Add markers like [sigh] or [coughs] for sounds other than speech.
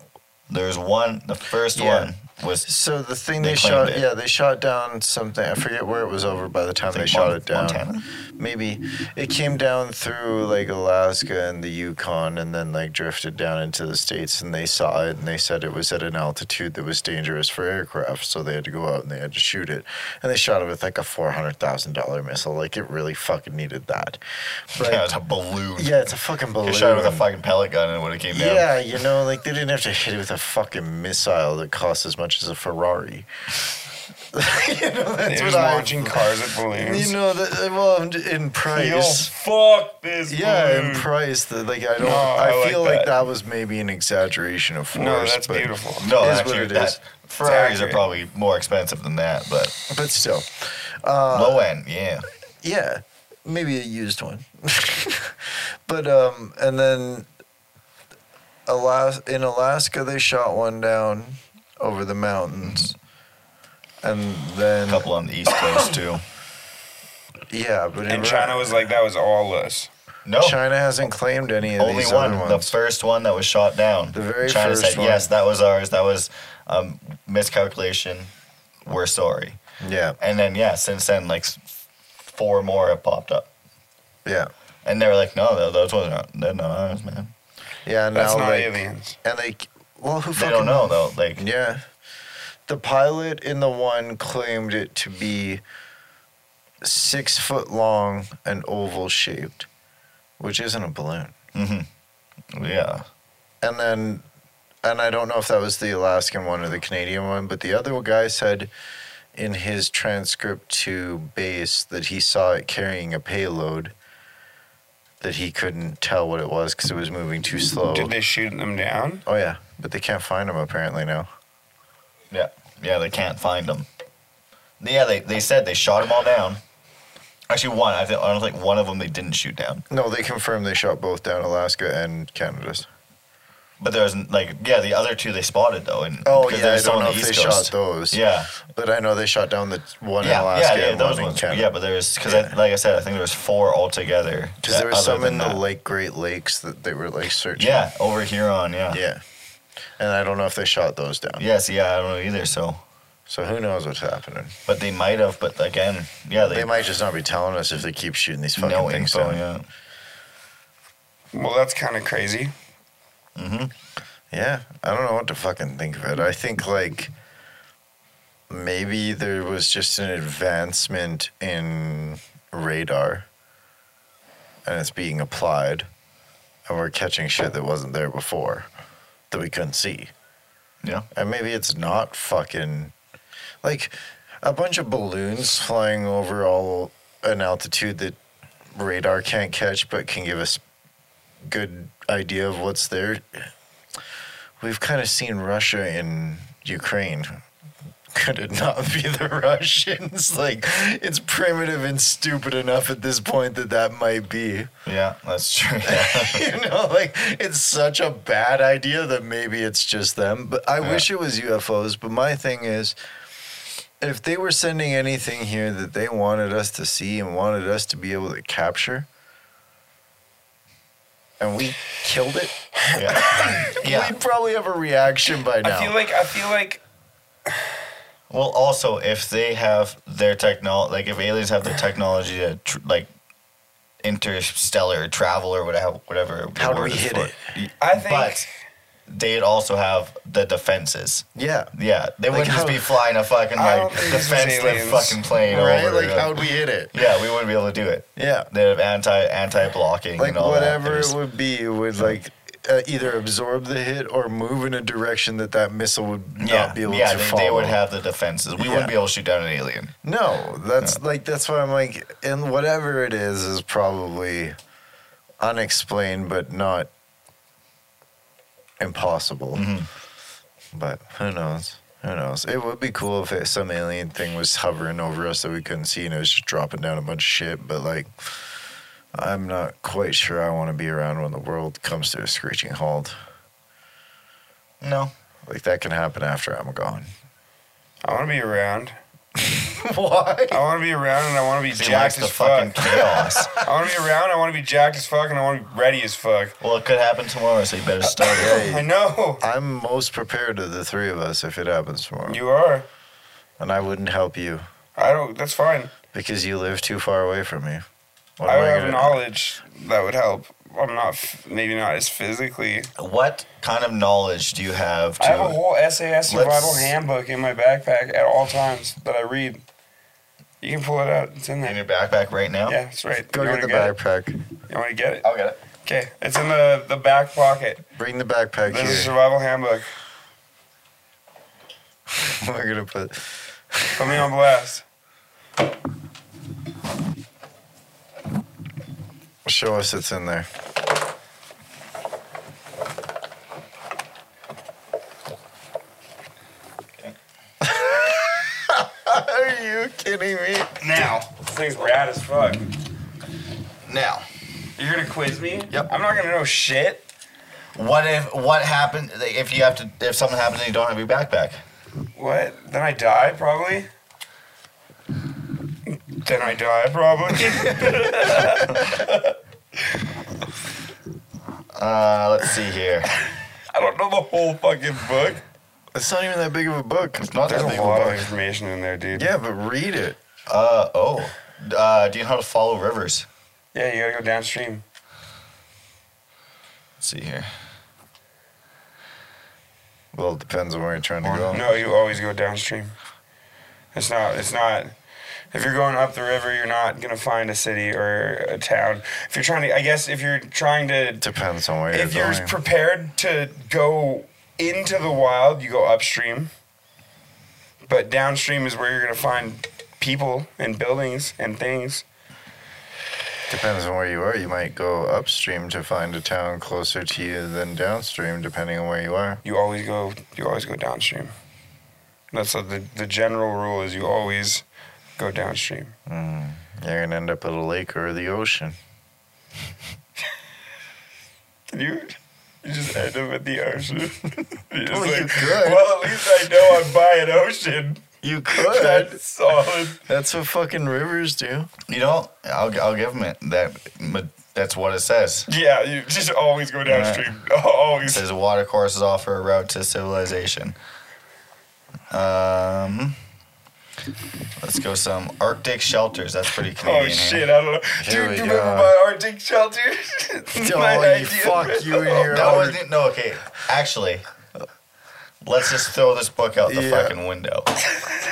There's one, the first Yeah. one was So the thing They they, shot, claimed it. yeah, they shot down something. I forget where it was over by the time I think, they shot Mon- it down. Montana. maybe it came down through like Alaska and the Yukon and then like drifted down into the States and they saw it and they said it was at an altitude that was dangerous for aircraft. So they had to go out and they had to shoot it. And they shot it with like a $400,000 missile. Like it really fucking needed that. But [laughs] yeah, yeah, it's a balloon. it's a fucking balloon. They shot it with a fucking pellet gun and it would have came down. Yeah, you know, like they didn't have to hit it with a fucking missile that costs as much as a Ferrari. [laughs] you know, that's They're what just I. launching cars at balloons. [laughs] You know, the, well, in- in Yo, price. fuck this Yeah, in balloon. price. The, like I don't. Mm. No, I, I feel like like that. that was maybe an exaggeration of force. no, that's but, beautiful. No, It is actually, what it that- is. Ferraris are accurate. probably more expensive than that, but But still, Uh, low end, yeah. yeah, maybe a used one. [laughs] but um, and then, Alas- in Alaska they shot one down over the mountains, and then A couple on the East [coughs] Coast too. yeah, but in And Ra- China was like, that was all us. No, China hasn't claimed any of only these one. other The ones. first one that was shot down. The very China first said, one. "Yes, that was ours. That was um, miscalculation. We're sorry." yeah, And then yeah, since then like s- four more have popped up, yeah, and they were like, "No, tho- those ones aren't. They're not ours, man. yeah. Now That's not like, aliens. and they well, who They fucking don't know though. Like Yeah. The pilot in the one claimed it to be six foot long and oval shaped, which isn't a balloon. yeah, And then, and I don't know if that was the Alaskan one or the Canadian one, but the other guy said in his transcript to base that he saw it carrying a payload that he couldn't tell what it was because it was moving too slow. Did they shoot them down? oh, yeah. But they can't find him apparently now. yeah, yeah. They can't find them. Yeah, they they said they shot them all down. Actually, one. I, think I don't think one of them they didn't shoot down. No, they confirmed they shot both down Alaska and Canada's. But there was like yeah, the other two they spotted though, and Oh because yeah, I there's some don't on know the if they East shot Coast. those. Yeah, but I know they shot down the one yeah, in Alaska yeah, yeah, and those one in ones. Canada. Yeah, but there's because Yeah. like I said, I think there was four altogether. because there was other some than in the that. Lake Great Lakes that they were like searching. Yeah, over here on yeah. yeah, and I don't know if they shot those down. Yes, yeah, I don't know either. So, So who knows what's happening? but they might have. But again, yeah, they, They might just not be telling us if they keep shooting these fucking no things info. down. Yeah, Well, that's kind of crazy. Yeah, I don't know what to fucking think of it. I think like maybe there was just an advancement in radar and it's being applied and we're catching shit that wasn't there before that we couldn't see. yeah, And maybe it's not fucking like a bunch of balloons flying over all an altitude that radar can't catch but can give us good idea of what's there. We've kind of seen Russia in Ukraine. [laughs] Could it not be the [laughs] Russians? Like it's primitive and stupid enough at this point that that might be yeah. That's true. [laughs] Yeah. you know, like it's such a bad idea that maybe it's just them. But I wish it was UFOs. But my thing is, if they were sending anything here that they wanted us to see and wanted us to be able to capture, and we killed it, [laughs] yeah. yeah. we'd probably have a reaction by now. I feel like I feel like Well, also if they have their technology, like if aliens have the technology to tr- like interstellar travel or whatever, whatever. the How do word we is hit for it? I think But they'd also have the defenses. yeah. Yeah, they Like wouldn't just how- be flying a fucking I don't like think this was defenseless aliens. fucking plane, Right? Over, Like, uh, how'd we hit it? yeah, we wouldn't be able to do it. Yeah. They have anti anti blocking like and all whatever that. it would be it would like uh, either absorb the hit or move in a direction that that missile would not yeah, be able yeah, to they, follow. they would have the defenses. We Yeah. wouldn't be able to shoot down an alien. no, that's like that's why I'm like, and whatever it is is probably unexplained, but not impossible. But who knows? Who knows? It would be cool if it, some alien thing was hovering over us that we couldn't see and it was just dropping down a bunch of shit. But like, I'm not quite sure I want to be around when the world comes to a screeching halt. No, Like that can happen after I'm gone. I want to be around. Why? I want to be around and I want to be they jacked like the as fuck. fucking chaos. I want to be around. I want to be jacked as fuck and I want to be ready as fuck. [laughs] well, it could happen tomorrow, so you better start it. I know [laughs] I'm most prepared of the three of us if it happens tomorrow. you are. and I wouldn't help you I don't. That's fine. because you live too far away from me. What I am I would have gonna- knowledge that would help. I'm not f- maybe not as physically. What kind of knowledge do you have? To, I have a whole SAS survival Let's- handbook in my backpack at all times that I read. You can pull it out. It's in in there. your backpack right now. Yeah, that's right. Go you get wanna the get it? backpack. You want to get it? I'll get it. Okay, it's in the the back pocket. Bring the backpack There's a here. survival handbook. [laughs] We're gonna put. Put me on blast. Show us it's in there. [laughs] Are you kidding me? Now, this thing's rad as fuck. Now, You're gonna quiz me? Yep. I'm not gonna know shit. what if what happened like, if you have to if something happens and you don't have your backpack? What? Then I die probably. Then I die probably. Uh, let's see [laughs] here. I don't know the whole fucking book. It's not even that big of a book. It's not There's that big a of lot of book. information in there, dude. Yeah, but read it. Uh oh. Uh, do you know how to follow rivers? Yeah, you gotta go downstream. Let's see here. Well, it depends on where you're trying to go. No, you always go downstream. It's not. It's not. If you're going up the river, you're not gonna find a city or a town. If you're trying to, I guess, if you're trying to It depends on where if you're you're going. prepared to go into the wild, you go upstream. But downstream is where you're gonna find people and buildings and things. depends on where you are. You might go upstream to find a town closer to you than downstream, depending on where you are. You always go. You always go downstream. That's what the the general rule is. You always go downstream. Mm. You're gonna end up at a lake or the ocean. Can you? You just end up at the ocean. [laughs] You're just Well, you like, could. well, at least I know I'm by an ocean. You That's solid. That's what fucking rivers do. You know, I'll I'll give him it. That but that's what it says. Yeah, you just always go downstream. [laughs] Always. It says water courses offer a route to civilization. Um, let's go some Arctic shelters. That's pretty Canadian. Oh here. shit, I don't know. Here Dude, we do you remember go. my Arctic shelter? [laughs] It's [laughs] my Oh, you idea. fuck you and [laughs] your That own. wasn't no. Okay, actually, let's just throw this book out the Yeah. fucking window.